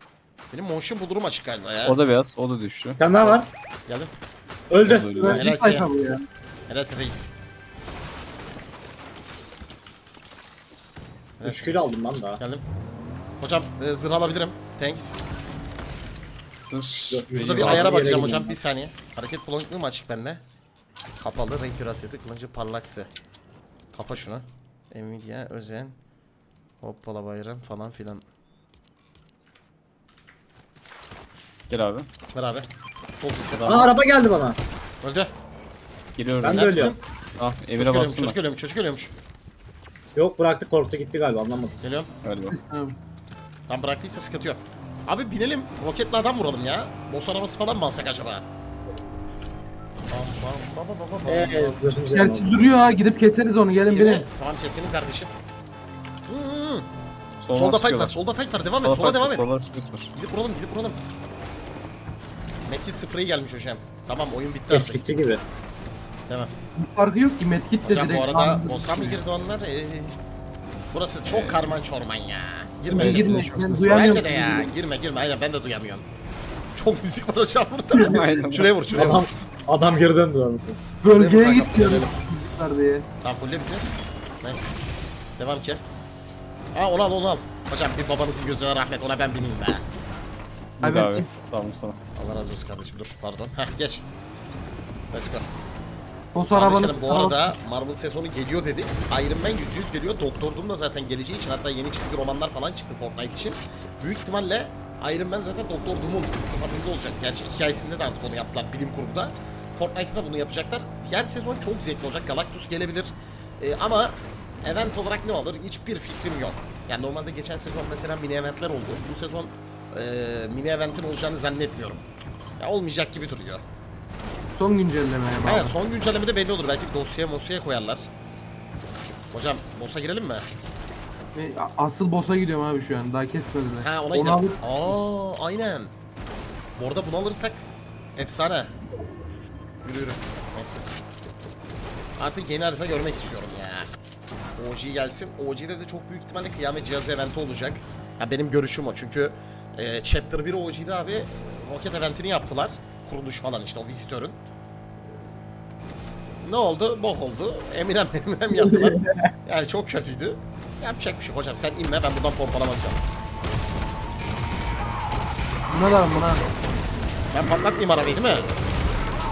Benim motion bulurum açık galiba ya. O da beyaz, o da düştü. Bir tane daha var. Geldim. Öldü. Öldü. Helal Öldü size. bu ya. Helal size reis. Helal 3 size kilo aldım lan daha. Geldim. Hocam e, zırh alabilirim. Thanks. Dur. Şurada bir ayara bakacağım hocam. Bir saniye. Hareket bulanıklığı mı açık bende? Kapalı. Renk kürasyası. Kılıncı parlaksı. Kapa şunu. Nvidia, Özen. Hoppala bayram falan filan. Gel abi. Ver abi. Çok iyisin. Aa araba geldi bana. Öldü. Geliyorum. Ben de Neredesin? ölüyorum. Ah Çocuk Emir'e ölüyormuş, bastım çocuk da. ölüyormuş, çocuk ölüyormuş. Yok bıraktı korktu gitti galiba anlamadım. Geliyorum. Galiba. Tamam. Tam bıraktıysa sıkıntı yok. Abi binelim. Roketli adam vuralım ya. Boss arabası falan mı alsak acaba? Eee zırhım Gerçi duruyor ha gidip keseriz onu gelin Kime? binin. Tamam keselim kardeşim. Hı -hı. Solda fight var. Solda fight var. Devam et. Sola devam et. Gidip vuralım gidip vuralım. Medkit spreyi gelmiş hocam. Tamam oyun bitti artık. Eskisi gibi. Tamam. Bir farkı yok ki medkit de Hocam direkt bu arada anında bossa mı tutuyor. girdi onlar? Ee, burası çok karman çorman ya. Girmesin. girme. Ben duyamıyorum. Bence de ya. Girme girme. Aynen ben de duyamıyorum. Çok müzik var hocam burada. Aynen. şuraya vur şuraya Adam vur. adam geri döndü anasını. Bölgeye Buraya git diyorum. çocuklar diye. Tamam fulle bizi. Nice. Devam ki. Aa onu al onu al. Hocam bir babanızın gözüne rahmet ona ben bineyim be. Evet. abi. Sağ olun sana. Allah razı olsun kardeşim dur pardon. Heh geç. Let's go. Boss arabanı bu arada Marvel sezonu geliyor dedik. Iron Man %100 geliyor. Doktor Doom da zaten geleceği için hatta yeni çizgi romanlar falan çıktı Fortnite için. Büyük ihtimalle Iron Man zaten Doktor Doom'un sıfatında olacak. Gerçek hikayesinde de artık onu yaptılar bilim kurguda. Fortnite'da da bunu yapacaklar. Diğer sezon çok zevkli olacak. Galactus gelebilir. Ee, ama event olarak ne olur? Hiçbir fikrim yok. Yani normalde geçen sezon mesela mini eventler oldu. Bu sezon e, mini eventin olacağını zannetmiyorum. Ya olmayacak gibi duruyor. Son güncellemeye bağlı. Evet son güncellemede belli olur. Belki dosyaya mosyaya koyarlar. Hocam boss'a girelim mi? Asıl boss'a gidiyorum abi şu an. Daha kesmediler. Ha ona Onu gidelim. alıp Aa aynen. Bu arada bunu alırsak efsane. Yürü yürü. Neyse. Artık yeni harita görmek istiyorum ya. OG gelsin. OG'de de çok büyük ihtimalle kıyamet cihazı eventi olacak. Ya benim görüşüm o çünkü e, Chapter 1 OG'de abi roket eventini yaptılar. Kuruluş falan işte o vizitörün. Ne oldu? Bok oldu. Eminem Eminem yaptılar. Yani çok kötüydü. Yapacak bir şey. Hocam sen inme ben buradan pompalamayacağım. buna da buna. Ben patlatmayayım arabayı değil mi?